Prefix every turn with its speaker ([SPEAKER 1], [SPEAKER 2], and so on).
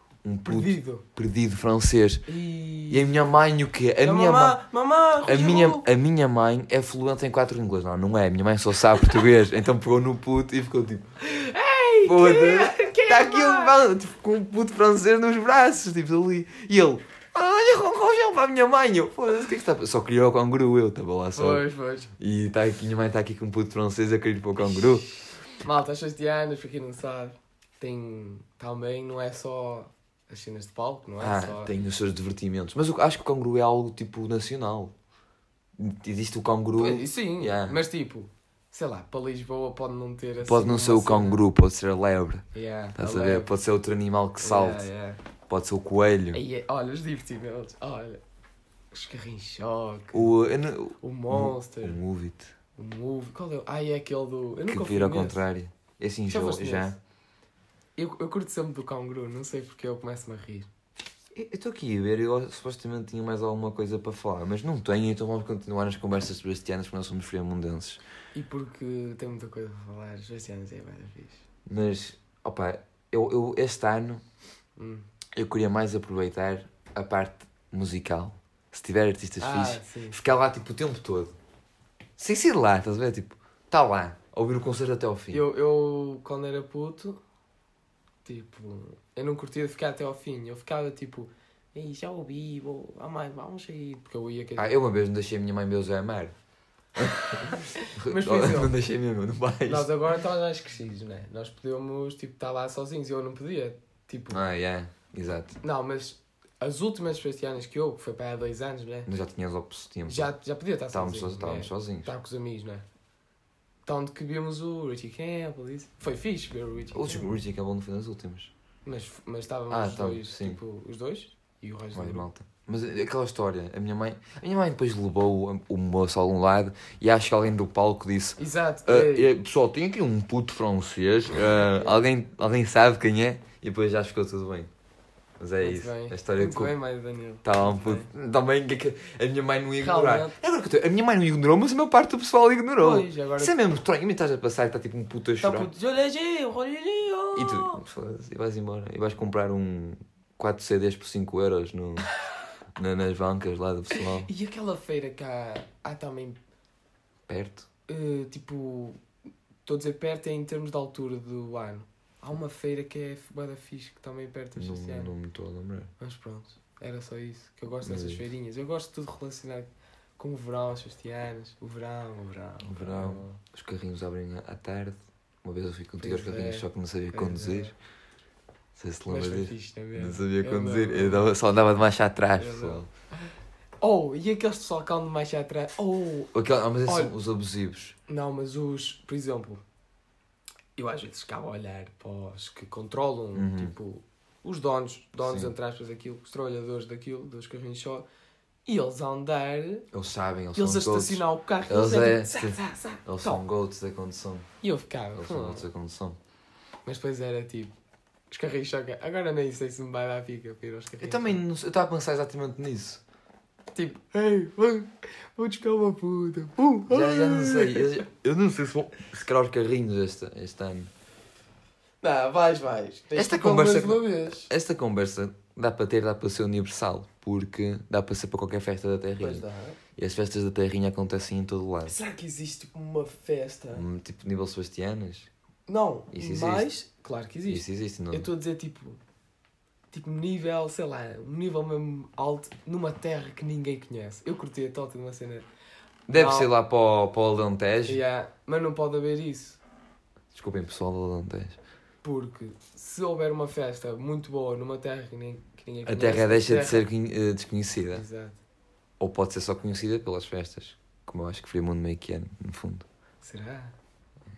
[SPEAKER 1] Um puto perdido,
[SPEAKER 2] Perdido.
[SPEAKER 1] francês.
[SPEAKER 2] E.
[SPEAKER 1] E a minha mãe o quê? A
[SPEAKER 2] Não,
[SPEAKER 1] minha mãe.
[SPEAKER 2] mamá, mamá,
[SPEAKER 1] A
[SPEAKER 2] Roger
[SPEAKER 1] minha,
[SPEAKER 2] Roux.
[SPEAKER 1] a minha mãe é fluente em quatro inglês. Não, não é. A minha mãe só sabe português. então pegou no puto e ficou tipo... Ei,
[SPEAKER 2] é
[SPEAKER 1] Está aqui um ba- tipo, com um puto francês nos braços, tipo, ali. E ele... Olha com rojão para a minha mãe. Eu, foda-se, o que é que está... Só criou o canguru, eu estava lá só.
[SPEAKER 2] Pois, pois.
[SPEAKER 1] E tá aqui, minha mãe está aqui com um puto francês a querer ir para o canguru.
[SPEAKER 2] Malta, as Sebastianas, para quem não sabe, tem também, não é só as cenas de palco, não é
[SPEAKER 1] Ah,
[SPEAKER 2] só.
[SPEAKER 1] tem os seus divertimentos. Mas eu acho que o canguru é algo, tipo, nacional. Existe o canguru...
[SPEAKER 2] Pois, É, Sim,
[SPEAKER 1] Yeah.
[SPEAKER 2] mas tipo, sei lá, para Lisboa pode não ter assim.
[SPEAKER 1] Pode não
[SPEAKER 2] uma
[SPEAKER 1] ser o
[SPEAKER 2] cena-
[SPEAKER 1] canguru, pode ser a lebre.
[SPEAKER 2] Yeah,
[SPEAKER 1] Estás
[SPEAKER 2] a
[SPEAKER 1] a ver?
[SPEAKER 2] leve.
[SPEAKER 1] Pode ser outro animal que salte.
[SPEAKER 2] Yeah,
[SPEAKER 1] Pode ser o coelho.
[SPEAKER 2] yeah. Aí é- olha, os divertimentos, olha. Os Carrinchoque, o,
[SPEAKER 1] O, eu não-
[SPEAKER 2] o
[SPEAKER 1] o
[SPEAKER 2] Monster,
[SPEAKER 1] Move It,
[SPEAKER 2] o Move, qual é o. Ah, é aquele do. Eu
[SPEAKER 1] Uhum. que
[SPEAKER 2] nunca
[SPEAKER 1] vira ao
[SPEAKER 2] fui nesse.
[SPEAKER 1] contrário. Esse
[SPEAKER 2] Já
[SPEAKER 1] enjoo
[SPEAKER 2] foste
[SPEAKER 1] já.
[SPEAKER 2] nesse? Eu, eu curto sempre do canguru, não sei porque eu começo-me a rir.
[SPEAKER 1] Eu estou aqui a ver, eu supostamente tinha mais alguma coisa para falar, mas não tenho, então vamos continuar nas conversas sebastianas porque nós somos friamundenses.
[SPEAKER 2] E porque tem muita coisa para falar, os Sebastianas é bem fixe.
[SPEAKER 1] Mas, opa, eu, eu este ano
[SPEAKER 2] Hum.
[SPEAKER 1] eu queria mais aproveitar a parte musical. Se tiver artistas
[SPEAKER 2] Ah,
[SPEAKER 1] fixes,
[SPEAKER 2] sim.
[SPEAKER 1] ficar lá tipo o tempo todo. Sem ser lá, estás a ver? Tipo, está lá, a ouvir o concerto até ao fim.
[SPEAKER 2] Eu, eu, quando era puto, tipo, eu não curtia ficar até ao fim. Eu ficava tipo, Ei, já ouvi, vou, ah, mãe, vamos aí. Porque eu ia querer.
[SPEAKER 1] Ah, eu uma vez não deixei a minha mãe ver o Zé Amar.
[SPEAKER 2] Mas
[SPEAKER 1] não,
[SPEAKER 2] foi isso.
[SPEAKER 1] não deixei mesmo, não vais.
[SPEAKER 2] Nós agora estamos mais crescidos, né? Nós tá podíamos, tipo, estar lá sozinhos. Eu não podia. Tipo,
[SPEAKER 1] Ah, yeah, exato.
[SPEAKER 2] não, mas As últimas festianas que houve, que foi para aí há dois anos, né?
[SPEAKER 1] Mas já tinhas ao tempo.
[SPEAKER 2] Já, já podia estar
[SPEAKER 1] estávamos,
[SPEAKER 2] sozinho.
[SPEAKER 1] so- estávamos
[SPEAKER 2] né?
[SPEAKER 1] sozinhos.
[SPEAKER 2] Estar com os amigos, né? Tanto que vimos o Richie Campbell isso. Foi fixe ver o Richie
[SPEAKER 1] O
[SPEAKER 2] Campbell.
[SPEAKER 1] Richie acabou no fim das últimas.
[SPEAKER 2] Mas, mas estávamos
[SPEAKER 1] Ah,
[SPEAKER 2] os
[SPEAKER 1] tá,
[SPEAKER 2] dois,
[SPEAKER 1] sim.
[SPEAKER 2] tipo, os dois e o resto do
[SPEAKER 1] Olha,
[SPEAKER 2] grupo.
[SPEAKER 1] malta. Mas aquela história, a minha mãe. A minha mãe depois levou o, o moço a algum lado e acho que alguém do palco disse.
[SPEAKER 2] Exato.
[SPEAKER 1] "Ah,
[SPEAKER 2] ei,
[SPEAKER 1] eh, pessoal, tem aqui um puto francês. ah, alguém, alguém sabe quem é? E depois já ficou tudo bem. Mas é
[SPEAKER 2] muito
[SPEAKER 1] isso.
[SPEAKER 2] bem.
[SPEAKER 1] A história de
[SPEAKER 2] Muito bem, mais Danilo.
[SPEAKER 1] Estava um
[SPEAKER 2] Muito
[SPEAKER 1] puto.
[SPEAKER 2] bem.
[SPEAKER 1] Também que- que a minha mãe não ia ignorar.
[SPEAKER 2] Realmente.
[SPEAKER 1] Agora que eu tô- a minha mãe não ignorou, mas a maior parte do pessoal ignorou.
[SPEAKER 2] Pois, agora...
[SPEAKER 1] Isso é mesmo estranho. E me estás a passar e está tipo um puto a
[SPEAKER 2] Então,
[SPEAKER 1] chorar.
[SPEAKER 2] puto, olha aí, olha aí, oh.
[SPEAKER 1] E tu foda-se, e vais embora. E vais comprar um 4 CDs por 5 euros no, na- nas bancas lá do pessoal.
[SPEAKER 2] E aquela feira que há, há também,
[SPEAKER 1] Perto.
[SPEAKER 2] eh, tipo, estou a dizer perto é em termos de altura do ano. Há uma feira que é bué da fixe, que também é perto
[SPEAKER 1] Não,
[SPEAKER 2] deste ano.
[SPEAKER 1] não me estou a lembrar.
[SPEAKER 2] Mas pronto, era só isso. Que eu gosto
[SPEAKER 1] Mas é
[SPEAKER 2] dessas
[SPEAKER 1] isso.
[SPEAKER 2] feirinhas. Eu gosto de tudo relacionado com o verão, as festianas. O verão, o verão.
[SPEAKER 1] O verão. Os carrinhos abrem à tarde. Uma vez eu fui contigo aos
[SPEAKER 2] Pois é.
[SPEAKER 1] carrinhos, só que não sabia
[SPEAKER 2] Pois
[SPEAKER 1] conduzir.
[SPEAKER 2] é.
[SPEAKER 1] Não sei se te
[SPEAKER 2] Mas
[SPEAKER 1] lembra
[SPEAKER 2] foi
[SPEAKER 1] disso.
[SPEAKER 2] fixe, não é
[SPEAKER 1] Não
[SPEAKER 2] mesmo?
[SPEAKER 1] sabia
[SPEAKER 2] Eu
[SPEAKER 1] conduzir.
[SPEAKER 2] lembro.
[SPEAKER 1] Eu dava- só andava de marcha atrás,
[SPEAKER 2] Eu
[SPEAKER 1] pessoal.
[SPEAKER 2] Oh, e aqueles pessoal que andam mais atrás? Oh,
[SPEAKER 1] Aquela- ah, mas esses
[SPEAKER 2] Olha.
[SPEAKER 1] são os abusivos.
[SPEAKER 2] não, mas os, por exemplo, eu às vezes ficava a olhar para os que controlam,
[SPEAKER 1] Uhum.
[SPEAKER 2] tipo, os donos, donos
[SPEAKER 1] Sim.
[SPEAKER 2] entre aspas daquilo, os trabalhadores daquilo, dos carrinhos só, e eles a andar, e
[SPEAKER 1] Eles sabem, eles,
[SPEAKER 2] eles a
[SPEAKER 1] são goats.
[SPEAKER 2] estacionar o carro, e
[SPEAKER 1] Eles
[SPEAKER 2] eles,
[SPEAKER 1] é-
[SPEAKER 2] a tipo,
[SPEAKER 1] sim.
[SPEAKER 2] zá, zá, zá.
[SPEAKER 1] Eles
[SPEAKER 2] Então,
[SPEAKER 1] são goats da condução.
[SPEAKER 2] E eu ficava,
[SPEAKER 1] Eles são
[SPEAKER 2] hum.
[SPEAKER 1] goats da condução.
[SPEAKER 2] Mas depois era tipo, os carrinhos choca. Agora nem sei se me vai dar pica para ir aos carrinhos.
[SPEAKER 1] Eu também não sei- eu estava a pensar exatamente nisso.
[SPEAKER 2] Tipo, ei, vou, vou buscar uma puta. Pum,
[SPEAKER 1] Já, já não
[SPEAKER 2] ai."
[SPEAKER 1] sei. Eu, já- eu não sei se vão. Se calhar os carrinhos este, este ano.
[SPEAKER 2] Não, vais, vais. Tens
[SPEAKER 1] Esta
[SPEAKER 2] que ir
[SPEAKER 1] conversa
[SPEAKER 2] mais Uma vez.
[SPEAKER 1] Esta conversa dá para ter, dá para ser universal. Porque dá para ser para qualquer festa da
[SPEAKER 2] Pois
[SPEAKER 1] Terrinha.
[SPEAKER 2] dá.
[SPEAKER 1] E as festas da Terrinha acontecem em todo o lado.
[SPEAKER 2] Será que existe tipo, uma festa?
[SPEAKER 1] Hum, Tipo nível Sebastianas.
[SPEAKER 2] Não,
[SPEAKER 1] Isso existe.
[SPEAKER 2] mas, claro que existe.
[SPEAKER 1] Isso existe, não? é?
[SPEAKER 2] Eu estou a dizer tipo, tipo nível, sei lá, um nível mesmo alto, numa terra que ninguém conhece. Eu curti a tota de uma cena.
[SPEAKER 1] Deve
[SPEAKER 2] Não.
[SPEAKER 1] ser lá para o, para o Alentejo.
[SPEAKER 2] Yeah, mas não pode haver isso.
[SPEAKER 1] Desculpem, pessoal do Alentejo.
[SPEAKER 2] Porque se houver uma festa muito boa numa terra que, nem, que ninguém
[SPEAKER 1] A
[SPEAKER 2] conhece,
[SPEAKER 1] terra deixa de
[SPEAKER 2] terra-
[SPEAKER 1] ser conhe- eh, desconhecida.
[SPEAKER 2] Exato.
[SPEAKER 1] Ou pode ser só conhecida pelas festas. Como eu acho que Fremundo meio que é, no fundo.
[SPEAKER 2] Será?